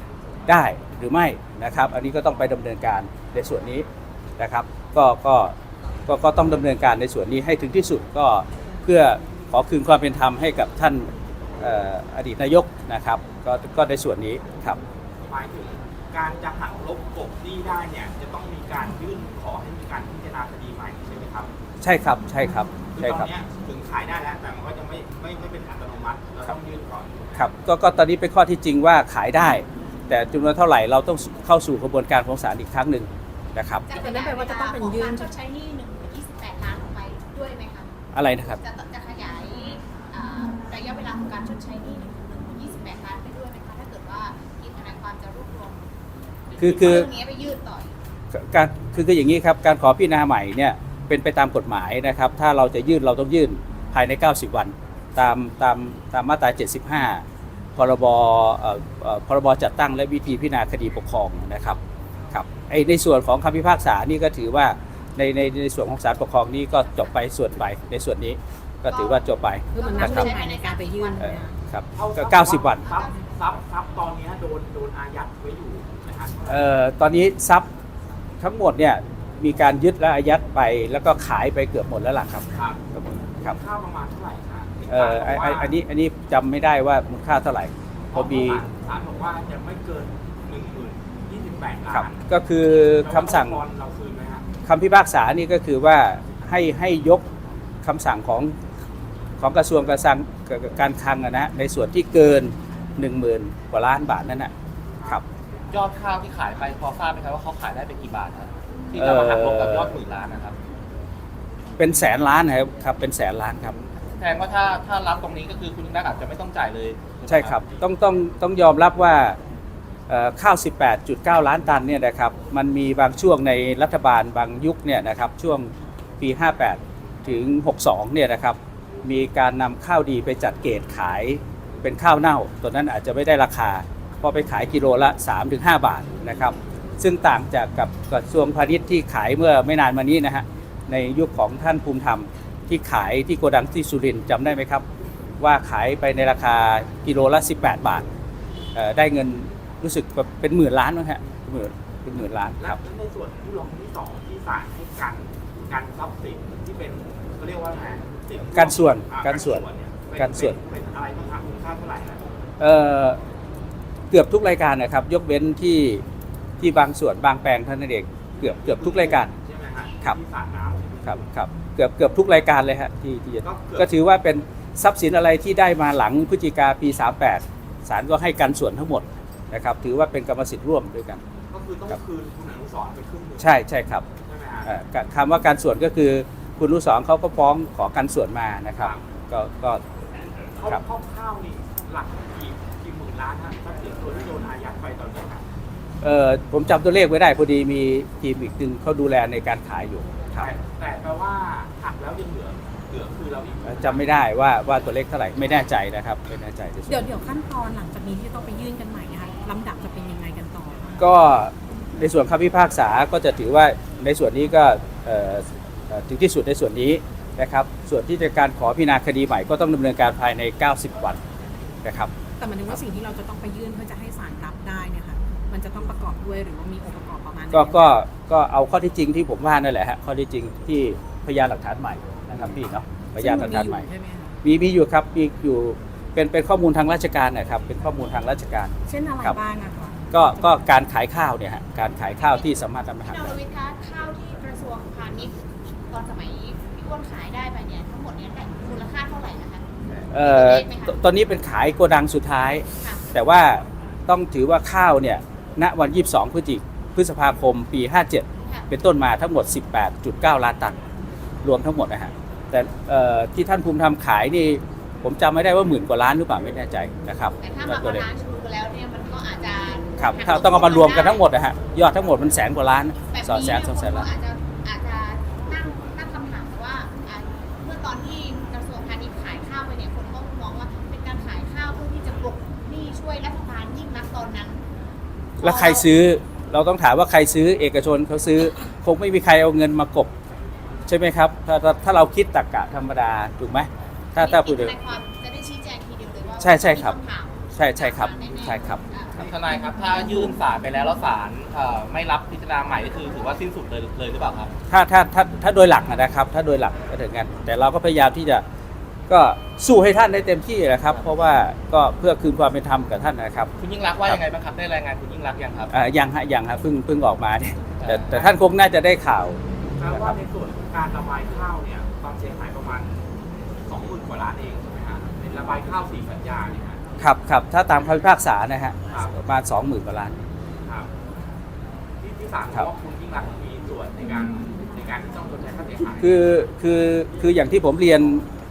ได้หรือไม่นะครับ อันนี้ก็ต้องไปดำเนินการในส่วนนี้นะครับก็ก็ก็ก็ต้องดำเนินการในส่วนนี้ให้ถึงที่สุดก็เพื่อขอคืนความเป็นธรรมให้กับท่านเอ่ออดีตนายกนะครับ ก็ก็ในส่วนนี้ครับหมายถึงการจะหักลบกบหนี้ได้เนี่ยจะต้องมีการยื่นขอให้มีการพิจารณาคดีใหม่ใช่ไหมครับ ใช่ครับใช่ครับคือใช่ตอครันบเนี้ยถึงขายได้แล้วแต่มันก็ยังไม่ไม่ไม่เป็นอัตโนมัติเราต้องยื่นก่อนครับก็ก็ตอนนี้เป็นข้อที่จริงว่าขายได้ แต่จำนวนเท่าไหร่เราต้องเข้าสู่กระบวนการของศาลอีกครั้งหนึ่งนะครับ จะขยายเวลาของยื่กานรชดใช้หนี้1 28ล้านออกไปด้วยไหมคะ อะไรนะครับ จะจะขยายอ่าระยะเวลาของการชดใช้หนี้1 28ล้านไปด้วยไหมคะถ้าเกิดว่าทีมทนายความจะรวบรวมคือคือ เรื่องนี้ไปยื่นต่ออีกการคือคืออย่างนี้ครับการขอพิจารณาใหม่เนี่ยเป็นไปตามกฎหมายนะครับ ถ้าเราจะยื่นเราต้องยื่นภายใน 90 วัน ตามตามตามมาตรา 75 พรบเอ่อเอ่อพรบจัดตั้งและวิธีพิจารณาคดีปกครองนะครับครับไออ้ในส่วนของคำพิพากษานี่ก็ถือว่าในในในส่วนของศาลปกครองนี่ก็จบไปส่วนไปในส่วนนี้ก็ถือว่าจบไปคือเหมือนนับนะครับเรื่องใหม่ในการไปยื่นเอ่อเนี่ยครับเท่าก็กับ90 วันทรัพย์ทรัพย์ทรัพย์ตอนเนี้ยโดนโดนอายัดไว้อยู่นะฮะเอ่อตอนนี้ทรัพย์ทั้งหมดเนี่ยมีการยึดและอายัดไปแล้วก็ขายไปเกือบหมดแล้วล่ะครับครับครับค่าประมาณเท่าไหร่ครับ เอ่อไอ้ไอ้อันนี้อันนี้จำไม่ได้ว่ามูลค่าเท่าไหร่เพอมีศาลบอกว่าจะไม่เกินหนึ่งหมื่นยี่สิบแปดล้าครับนก็คือคำสั่งแล้วบอลเราคืนไหมฮะคำพิพากษานี่ก็คือว่าให้ให้ยกคำสั่งของของกระทรวงการคลังการคลังอะนะในส่วนที่เกิน 1 0,000กว่าล้านบาทนั่นนะครับ ยอดข้าวที่ขายไปพอทราบไหมครับว่าเขาขายได้เป็นกี่บาทครับที่จะมาหักลบกับยอดหมื่นล้านนะครับ เป็นแสนล้านนะครับครับเป็นแสนล้านครับ แสดงว่าถ้าถ้ารับตรงนี้ก็คือคุณยิ่งรักษณ์อาจจะไม่ต้องจ่ายเลยใช่ครับต้องต้องต้องยอมรับว่าเอ่อข้าว 18.9 ล้านตันเนี่ยนะครับมันมีบางช่วงในรัฐบาลบางยุคเนี่ยนะครับช่วงปี 58 ถึง 62 เนี่ยนะครับมีการนำข้าวดีไปจัดเกตขายเป็นข้าวเน่าตัวนั้นอาจจะไม่ได้ราคาพอไปขายกิโลละ 3-5 บาทนะครับซึ่งต่างจากกับกระทรวงพาณิชย์ที่ขายเมื่อไม่นานมานี้นะฮะในยุคของท่านภูมิธรรม ที่ขายที่โกดังที่สุรินทร์จำได้ไหมครับ ว่าขายไปในราคากิโลละ 18 บาทเอ่อได้เงินรู้สึกแบบเป็นหมื่นล้านมั้งฮะหมื่นเป็นหมื่นล้านและครับในส่วนผู้ร้องที่สองที่ศาลให้กันกันทรัพย์สินที่เป็นเขาเรียกว่าไงสินการส่วนอ่การส่วนเยเป็การส่วนเป็นเป็นอะไรบ้างครับมูลค่าเท่าไหร่นะเอ่อเกือบทุกรายการนะครับ ยกเว้นที่ที่บางส่วนบางแปลงเท่านั้นเองเกือบเกือบทุกรายการใช่ไหมฮะครับที่ศาลน้ำครับครับ เกือบเกือบทุกรายการเลยฮะที่ที่จะก็เกือบก็ถือว่าเป็นทรัพย์สินอะไรที่ได้มาหลังพฤศจิกาปี 38ศาลก็ให้กันส่วนทั้งหมดนะครับถือว่าเป็นกรรมสิทธิ์ร่วมด้วยกัน ก็คือต้องครับคืนคุณอนุสรณ์ไปครึ่งหนึ่งใช่ใช่ครับใช่ไหมฮะเอ่อคำว่าการส่วนก็คือคุณรู้สองเขาก็ฟ้องขอกันส่วนมานะครับ ก็ก็เขาครับเข้าข้าวๆนี่หลักกี่กี่หมื่นล้านฮะทรัพย์สินตัวที่โดนอายัดไปตอนเนี้ยครับเอ่อผมจำตัวเลขไว้ได้พอดีมีทีมอีกหนึ่งเขาดูแลในการขายอยู่ ครับ แต่แต่แปลว่าหักแล้วยังเหลือเหลือคือเราอีกเอ่อจำไม่ได้ว่าว่าตัวเลขเท่าไหร่ไม่แน่ใจนะครับไม่แน่ใจที่สุดเดี๋ยวเดี๋ยวขั้นตอนหลังจากนี้ที่ต้องไปยื่นกันใหม่นะคะลำดับจะเป็นยังไงกันต่อคะก็ในส่วนคำพิพากษาก็จะถือว่าในส่วนนี้ก็เอ่อเอ่อถึงที่สุดในส่วนนี้นะครับส่วนที่จะการขอพิจารณาคดีใหม่ก็ต้องดำเนินการภายใน 90 วันนะครับ แต่หมันถึงว่าสิ่งที่เราจะต้องไปยื่นเพื่อจะให้ศาล มันจะต้องประกอบด้วยหรือว่ามีองค์ประกอบประมาณไหนก็ก็ก็เอาข้อที่จริงที่ผมว่านั่นแหละฮะข้อที่จริงที่พยานหลักฐานใหม่นะครับพี่เนาะพยานหลักฐานใหม่ ซึ่งนอยู่ใช่ไหมคะมีมีอยู่ครับมีอยู่เป็นเป็นข้อมูลทางราชการนะครับเป็นข้อมูลทางราชการ เช่นอะไรครับ บ้างอะคะก็ก็การขายข้าวเนี่ยฮะการขายข้าวที่สามารถนำมาพี่หักนได้ รวิทย์คะข้าวที่กระทรวงพาณิชย์ตอนสมัยพี่อ้วนขายได้ไปเนี่ยทั้งหมดเนี่ยได้มูลค่าเท่าไหร่นะคะ เอ่อตตอนนี้เป็นขายโกดังสุดท้าย ค่ะ แต่ว่าต้องถือว่าข้าวเนี่ย ณวัน 22 พฤศจิพฤษภาคมปี 57ค่ะเป็นต้นมาทั้งหมด 18.9 ล้านตัน รวมทั้งหมดนะฮะแต่เอ่อที่ท่านภูมิธรรมขายนี่ผมจำไม่ได้ว่าหมื่นกว่าล้านหรือเปล่าไม่แน่ใจนะครับแต่ถ้ามาตัวเลขบาลานซ์ชูแล้วเนี่ยมันก็อาจจะครับถ้าต้องเอามารวมกันทั้งหมดนะฮะยอดทั้งหมดมันแสนกว่าล้านแบบสองนี้แสนเนี่ยสองแสนคนล้านก็อาจจะอาจจะนั่งตั้งคำถามว่าอะเมื่อตอนที่ แล้วใครซื้อเราต้องถามว่าใครซื้อเอกชนเขาซื้อ คงไม่มีใครเอาเงินมากบ ใช่ไหมครับ ถ้าถ้าถ้าเราคิดตรรกะธรรมดาถูกไหมถ้าถ้าพูดถึงในความจะได้ชี้แจงทีเดียวเลยว่าใช่ใช่ครับ มีำถามใช่ใช่ครับแน่ๆใช่ครับ อะทนายครับ ถ้ายื่นศาลไปแล้วแล้วศาลเอ่อไม่รับพิจารณาใหม่ก็คือถือว่าสิ้นสุดเลยเลยหรือเปล่าครับ ถ้าถ้าถ้าถ้าโดยหลักนะครับ ถ้าโดยหลักก็ถึงกันแต่เราก็พยายามที่จะ ก็สู้ให้ท่านได้เต็มที่นะครับ เพราะว่าก็เพื่อคืนความเป็นธรรมกับท่านนะครับคุณยิ่งรักษณ์ว่ายังไงบ้างครับได้รายงานคุณยิ่งรักษณ์ยังครับ อ่ายังฮะยังฮะเพิ่งเพิ่งออกมาเนี่ยแต่แต่ท่านคงน่าจะได้ข่าว แปลว่าในส่วนของการระบายข้าวเนี่ยความเสียหายประมาณสองหมื่นกว่าล้านเองใช่ไหมฮะเป็นระบายข้าวสี่สัญญาเนี่ยฮะ ครับครับถ้าตามคำพิพากษานะฮะครับ ประมาณสองหมื่นกว่าล้าน ครับที่ที่ศาลครับว่าคุณยิ่งรักษณ์มีส่วนในการในการที่ต้องชดใช้ค่าเสียหายคือคือคืออย่างที่ผมเรียน